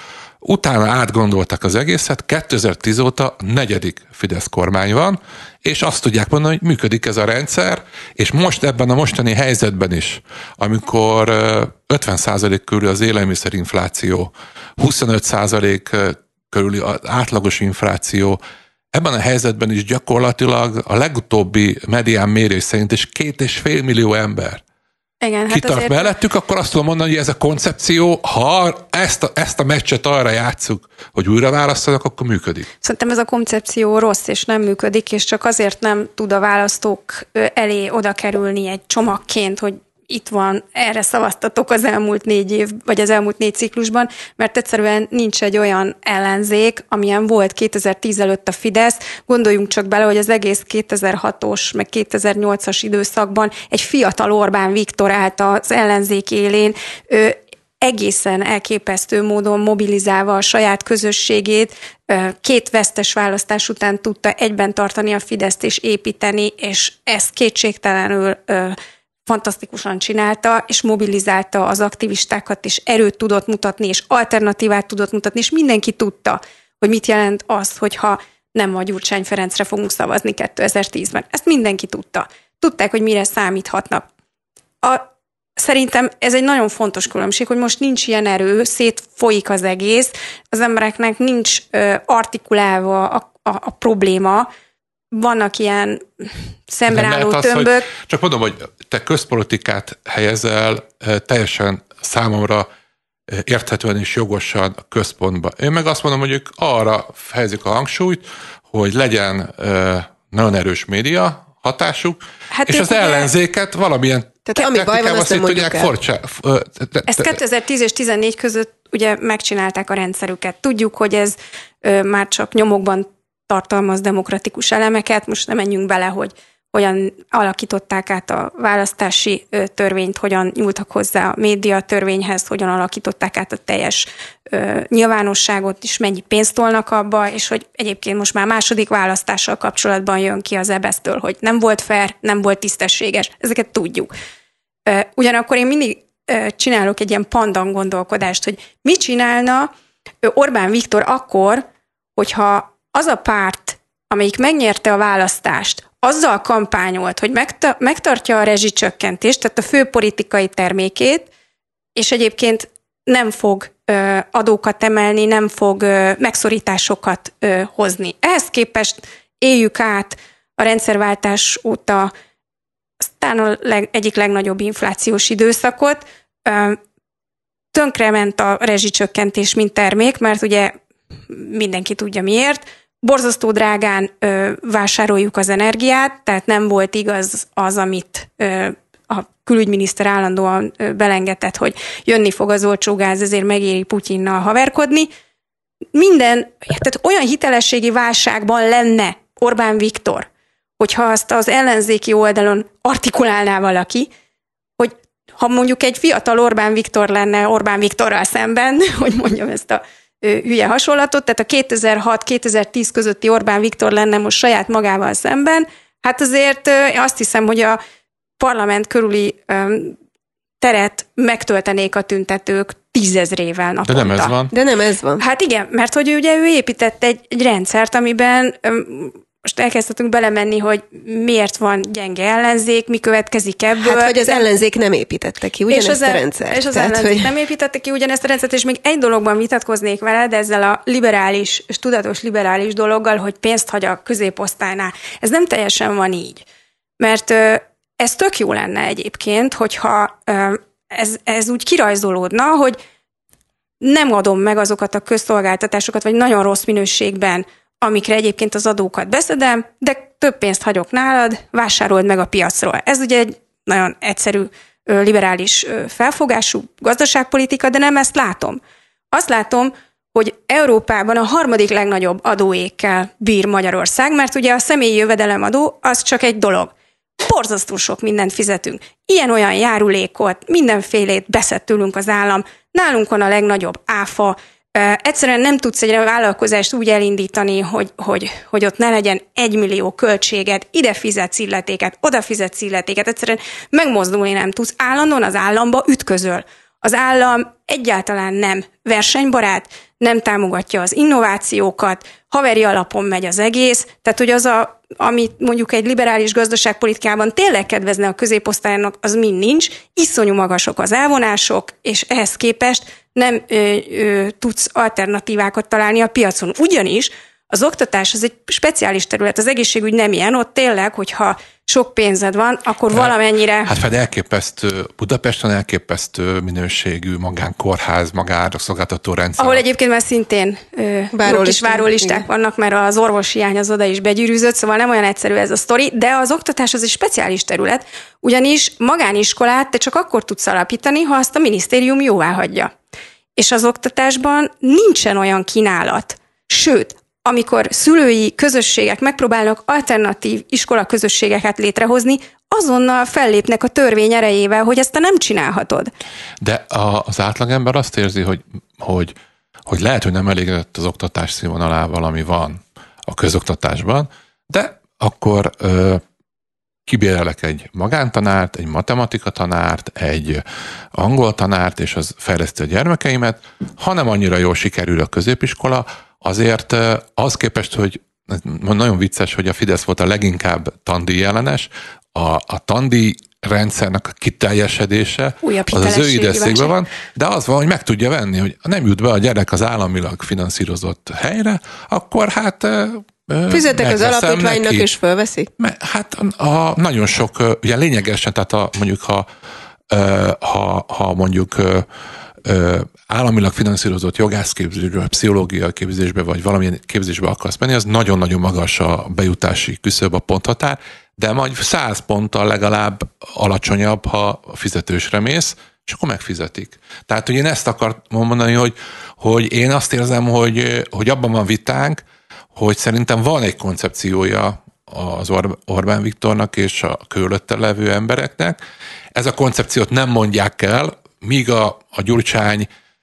Utána átgondoltak az egészet, 2010 óta negyedik Fidesz kormány van, és azt tudják mondani, hogy működik ez a rendszer, és most ebben a mostani helyzetben is, amikor 50% körül az élelmiszerinfláció, 25% körüli az átlagos infláció, ebben a helyzetben is gyakorlatilag a legutóbbi medián mérés szerint is két és fél millió ember igen, hát kitart azért... mellettük, akkor azt tudom mondani, hogy ez a koncepció, ha ezt a, ezt a meccset arra játszuk, hogy újra választanak, akkor működik. Szerintem ez a koncepció rossz, és nem működik, és csak azért nem tud a választók elé oda kerülni egy csomagként, hogy itt van, erre szavaztatok az elmúlt négy év, vagy az elmúlt négy ciklusban, mert egyszerűen nincs egy olyan ellenzék, amilyen volt 2010 előtt a Fidesz. Gondoljunk csak bele, hogy az egész 2006-os, meg 2008-as időszakban egy fiatal Orbán Viktor állt az ellenzék élén, ő egészen elképesztő módon mobilizálva a saját közösségét, két vesztes választás után tudta egyben tartani a Fideszt és építeni, és ez kétségtelenül fantasztikusan csinálta, és mobilizálta az aktivistákat, és erőt tudott mutatni, és alternatívát tudott mutatni, és mindenki tudta, hogy mit jelent az, hogyha nem a Gyurcsány Ferencre fogunk szavazni 2010-ben. Ezt mindenki tudta. Tudták, hogy mire számíthatnak. A, szerintem ez egy nagyon fontos különbség, hogy most nincs ilyen erő, szétfolyik az egész, az embereknek nincs ö, artikulálva a, a, a probléma, vannak ilyen szembenálló az, tömbök. Hogy, csak mondom, hogy te közpolitikát helyezel teljesen számomra érthetően és jogosan a központba. Én meg azt mondom, hogy ők arra helyezik a hangsúlyt, hogy legyen nagyon erős média hatásuk, hát és az ellenzéket valamilyen tehát ami baj van, azt nem mondjuk el. Forcsa, Ezt 2010 és 14 között ugye megcsinálták a rendszerüket. Tudjuk, hogy ez ö, már csak nyomokban tartalmaz demokratikus elemeket, most nem menjünk bele, hogy hogyan alakították át a választási törvényt, hogyan nyúltak hozzá a média törvényhez, hogyan alakították át a teljes ö, nyilvánosságot, és mennyi pénzt tolnak abba, és hogy egyébként most már második választással kapcsolatban jön ki az ebesztől, hogy nem volt fair, nem volt tisztességes. Ezeket tudjuk. Ö, ugyanakkor én mindig ö, csinálok egy ilyen pandan gondolkodást, hogy mit csinálna Orbán Viktor akkor, hogyha az a párt, amelyik megnyerte a választást, azzal kampányolt, hogy megtartja a rezsicsökkentést, tehát a fő politikai termékét, és egyébként nem fog adókat emelni, nem fog megszorításokat hozni. Ehhez képest éljük át a rendszerváltás óta aztán a leg, egyik legnagyobb inflációs időszakot. Tönkrement a rezsicsökkentés, mint termék, mert ugye mindenki tudja miért, borzasztó drágán ö, vásároljuk az energiát, tehát nem volt igaz az, amit ö, a külügyminiszter állandóan ö, belengedett, hogy jönni fog az olcsó gáz, ezért megéri Putyinnal haverkodni. Minden, tehát olyan hitelességi válságban lenne Orbán Viktor, hogyha azt az ellenzéki oldalon artikulálná valaki, hogy ha mondjuk egy fiatal Orbán Viktor lenne Orbán Viktorral szemben, hogy mondjam ezt a hülye hasonlatot, tehát a 2006-2010 közötti Orbán Viktor lenne most saját magával szemben, hát azért azt hiszem, hogy a parlament körüli teret megtöltenék a tüntetők tízezrével naponta. De nem ez van. De nem ez van. Hát igen, mert hogy ugye ő épített egy, egy rendszert, amiben most elkezdhetünk belemenni, hogy miért van gyenge ellenzék, mi következik ebből. Hát, hogy az ellenzék nem építette ki ugyanezt és az, a rendszert. És az Tehát, ellenzék hogy... nem építette ki ugyanezt a rendszert, és még egy dologban vitatkoznék veled, ezzel a liberális, és tudatos liberális dologgal, hogy pénzt hagy a középosztálynál. Ez nem teljesen van így. Mert ez tök jó lenne egyébként, hogyha ez, ez úgy kirajzolódna, hogy nem adom meg azokat a közszolgáltatásokat, vagy nagyon rossz minőségben, amikre egyébként az adókat beszedem, de több pénzt hagyok nálad, vásárold meg a piacról. Ez ugye egy nagyon egyszerű, liberális felfogású gazdaságpolitika, de nem ezt látom. Azt látom, hogy Európában a harmadik legnagyobb adóékkel bír Magyarország, mert ugye a személyi jövedelemadó az csak egy dolog borzasztó sok mindent fizetünk. Ilyen-olyan járulékot, mindenfélét beszed tőlünk az állam. Nálunk van a legnagyobb áfa, Egyszerűen nem tudsz egy vállalkozást úgy elindítani, hogy, hogy, hogy ott ne legyen egy millió költséged, ide fizetsz illetéket, oda fizetsz illetéket, egyszerűen megmozdulni nem tudsz. Állandóan az államba ütközöl. Az állam egyáltalán nem versenybarát, nem támogatja az innovációkat, haveri alapon megy az egész, tehát hogy az a, amit mondjuk egy liberális gazdaságpolitikában tényleg kedvezne a középosztálynak, az mind nincs, iszonyú magasok az elvonások, és ehhez képest nem ö, ö, tudsz alternatívákat találni a piacon. Ugyanis az oktatás az egy speciális terület, az egészségügy nem ilyen, ott tényleg, hogyha sok pénzed van, akkor valamennyire... Hát fel elképesztő, Budapesten elképesztő minőségű magánkórház, magára szolgáltató rendszer. Ahol egyébként már szintén jó kis várólisták vannak, mert az orvos hiány az oda is begyűrűzött, szóval nem olyan egyszerű ez a sztori, de az oktatás az egy speciális terület, ugyanis magániskolát te csak akkor tudsz alapítani, ha azt a minisztérium jóvá hagyja. És az oktatásban nincsen olyan kínálat, Sőt, amikor szülői közösségek megpróbálnak alternatív iskola közösségeket létrehozni, azonnal fellépnek a törvény erejével, hogy ezt te nem csinálhatod. De a, az átlagember azt érzi, hogy, hogy, hogy lehet, hogy nem elégedett az oktatás színvonalával, ami van a közoktatásban, de akkor ö, kibérelek egy magántanárt, egy matematika tanárt, egy angol tanárt, és az fejleszti a gyermekeimet. Ha nem annyira jól sikerül a középiskola, azért az képest, hogy nagyon vicces, hogy a Fidesz volt a leginkább tandi ellenes, a, a tandi rendszernek a kiteljesedése az az ő ideszékben van, de az van, hogy meg tudja venni, hogy nem jut be a gyerek az államilag finanszírozott helyre, akkor hát Fizetek az alapítványnak, neki. és fölveszik? Hát a, nagyon sok, ugye lényegesen, tehát a, mondjuk ha, ha, ha mondjuk államilag finanszírozott jogászképzésbe, pszichológiai képzésbe, vagy valamilyen képzésbe akarsz menni, az nagyon-nagyon magas a bejutási küszöb, a ponthatár, de majd 100 ponttal legalább alacsonyabb, ha fizetősre mész, és akkor megfizetik. Tehát, hogy én ezt akartam mondani, hogy, hogy én azt érzem, hogy, hogy abban van vitánk, hogy szerintem van egy koncepciója az Or- Orbán Viktornak és a körülötte levő embereknek. Ez a koncepciót nem mondják el, míg a, a Gyurcsány